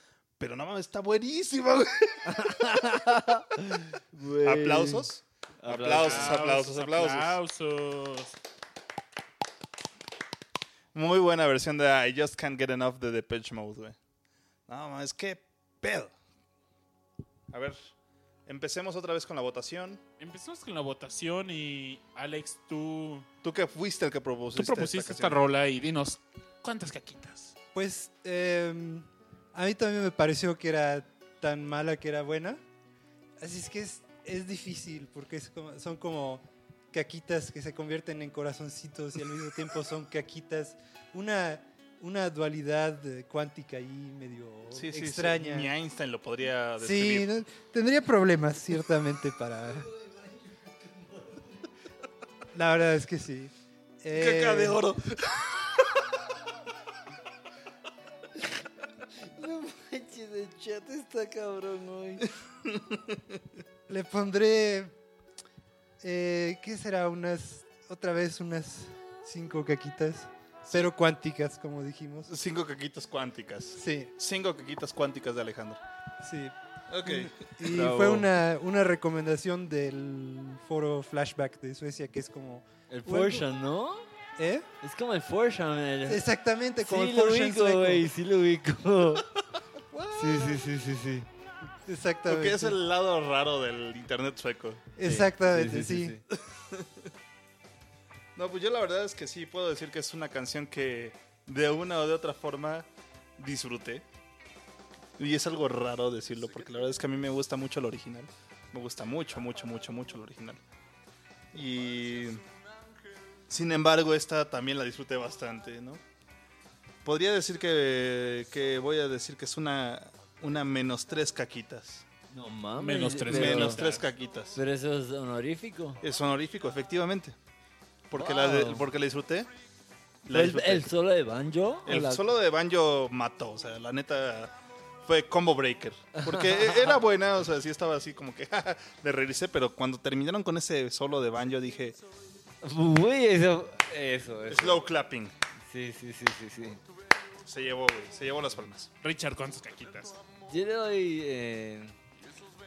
Pero no mames, está buenísima, güey. güey. ¿Aplausos? Aplausos, aplausos, aplausos. Aplausos. Muy buena versión de I Just Can't Get Enough de The Pitch Mode, güey. No mames, qué pedo. A ver, empecemos otra vez con la votación. Empezamos con la votación y Alex, tú, Tú que fuiste el que propusiste. tú propusiste esta canción. rola y dinos cuántas caquitas. Pues em, a mí también me pareció que era tan mala que era buena. Así es que es, es difícil porque es como- son como caquitas que se convierten en corazoncitos y al mismo tiempo son caquitas. Una, una dualidad eh, cuántica ahí medio Sí, sí, sí. extraña. Ni Einstein lo podría Sí, describir. no- tendría problemas ciertamente para... La verdad es que sí. Caca de Eh, oro. No manches, el chat está cabrón hoy. Le pondré. eh, ¿Qué será? Unas. Otra vez unas cinco caquitas. Pero cuánticas, como dijimos. Cinco caquitas cuánticas. Sí, Cinco caquitas cuánticas de Alejandro. sí. Ok. Y Bravo. fue una, una recomendación del foro Flashback de Suecia, que es como. El. Forshan, ¿no? ¿Eh? Es como el Forshan. El... Exactamente, como sí, el lo Forshan ubico, güey, sí lo ubico. sí, sí, sí, sí, sí. Exactamente. Porque es el lado raro del internet sueco. Exactamente, sí. No, pues yo la verdad es que sí, puedo decir que es una canción que de una o de otra forma disfruté. Y es algo raro decirlo, porque la verdad es que a mí me gusta mucho el original. Me gusta mucho, mucho, mucho, mucho el original. Y... Sin embargo, esta también la disfruté bastante, ¿no? Podría decir que, que voy a decir que es una, una menos tres caquitas. No mames. Menos tres, pero- Menos tres caquitas. Pero eso es honorífico. Es honorífico, efectivamente. Porque, la, porque la disfruté. La ¿El, disfruté. el solo de banjo? El la- solo de Banjo mató, o sea, la neta fue combo breaker. Porque era buena, o sea, sí estaba así como que de reírse, pero cuando terminaron con ese solo de Banjo dije, Uy, eso, eso, eso. slow clapping. Sí, sí, sí, sí, sí. Se llevó, güey, se llevó las palmas. Richard, ¿cuántas caquitas? Yo le doy. eh,